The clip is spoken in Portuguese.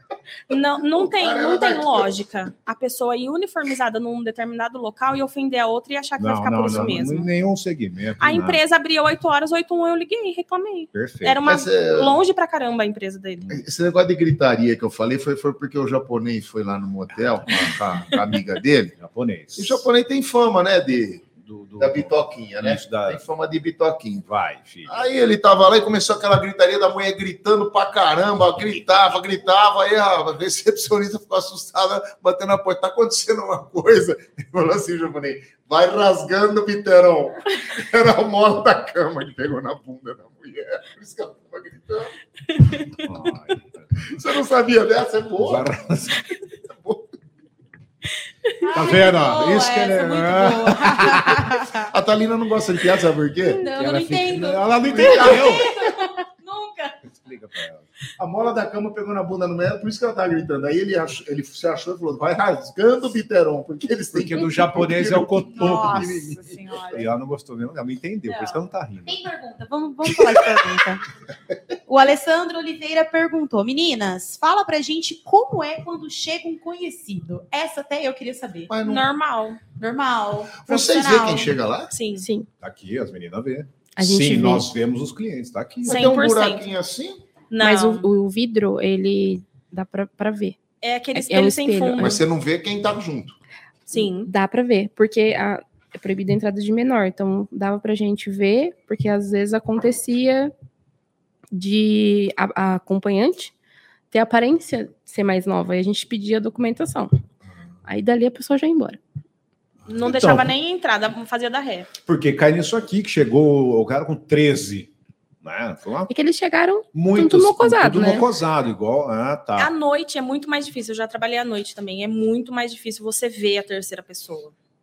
Não, não tem, Cara, não tem mas- lógica. A pessoa ir uniformizada num determinado local e ofender a outra e achar que vai Não, ficar não, por isso não, mesmo. nenhum segmento. A nada. empresa abria 8 horas, 8 1 eu liguei e reclamei. Perfeito. Era uma Mas, é, longe pra caramba a empresa dele. Esse negócio de gritaria que eu falei foi, foi porque o japonês foi lá no motel com a- com a, com a amiga um dele. Japonês. E o japonês tem fama, né? De, Do- do- da bitoquinha, né? Isso, da- Tem fama de bitoquinha. Vai, filho. Aí ele tava lá e começou aquela gritaria da mulher gritando pra caramba, gritava, gritava, aí a recepcionista ficou assustada, batendo na porta, tá acontecendo uma coisa. Ele falou assim, Giovanni, vai rasgando o piterão. Era a mola da cama que pegou na bunda da mulher, por isso que ela tava gritando. Ai, Você não sabia dessa? É boa. Tá vendo? Isso Isso que que ele- é muito boa. A Thalina não gosta de piada, sabe por quê? Não, eu não entendo. Ela não entendeu. Nunca. Explica pra ela. A mola da cama pegou na bunda no meio, por isso que ela tá gritando. Aí ele, ach- ele se achou e falou: vai rasgando o biteron, porque eles têm Porque do japonês é o cotoco. Nossa senhora. E ela não gostou mesmo, ela não entendeu, por isso que ela não tá rindo. Tem pergunta, vamos, vamos falar de pergunta. O Alessandro Oliveira perguntou: Meninas, fala pra gente como é quando chega um conhecido. Essa até eu queria saber. Mas não... Normal, Normal. Vocês vê profissional. quem chega lá? sim. Sim, Tá aqui, as meninas vê. a gente Sim, vê. nós vemos os clientes, tá aqui. Sim. Mas Tem um 100%. buraquinho assim? Não, Mas o, o vidro, ele dá pra, pra ver. é aquele é- é espelho um sem espelho, fundo. Mas você não vê quem tá junto. Sim. Dá pra ver, porque a- é proibida a entrada de menor, então dava pra gente ver, porque às vezes acontecia de a, a acompanhante ter a aparência ser mais nova, e a gente pedia a documentação. Aí dali a pessoa já ia embora. Não Então. deixava nem entrar, dava- fazia da ré. Porque cai nisso aqui, que chegou o cara com 13. Né? Foi uma- É que eles chegaram, Muitos, Tudo mocosado, tudo né? mocosado, igual. Ah, À tá. noite é muito mais difícil. Eu já trabalhei à noite também. É muito mais difícil você ver a terceira pessoa.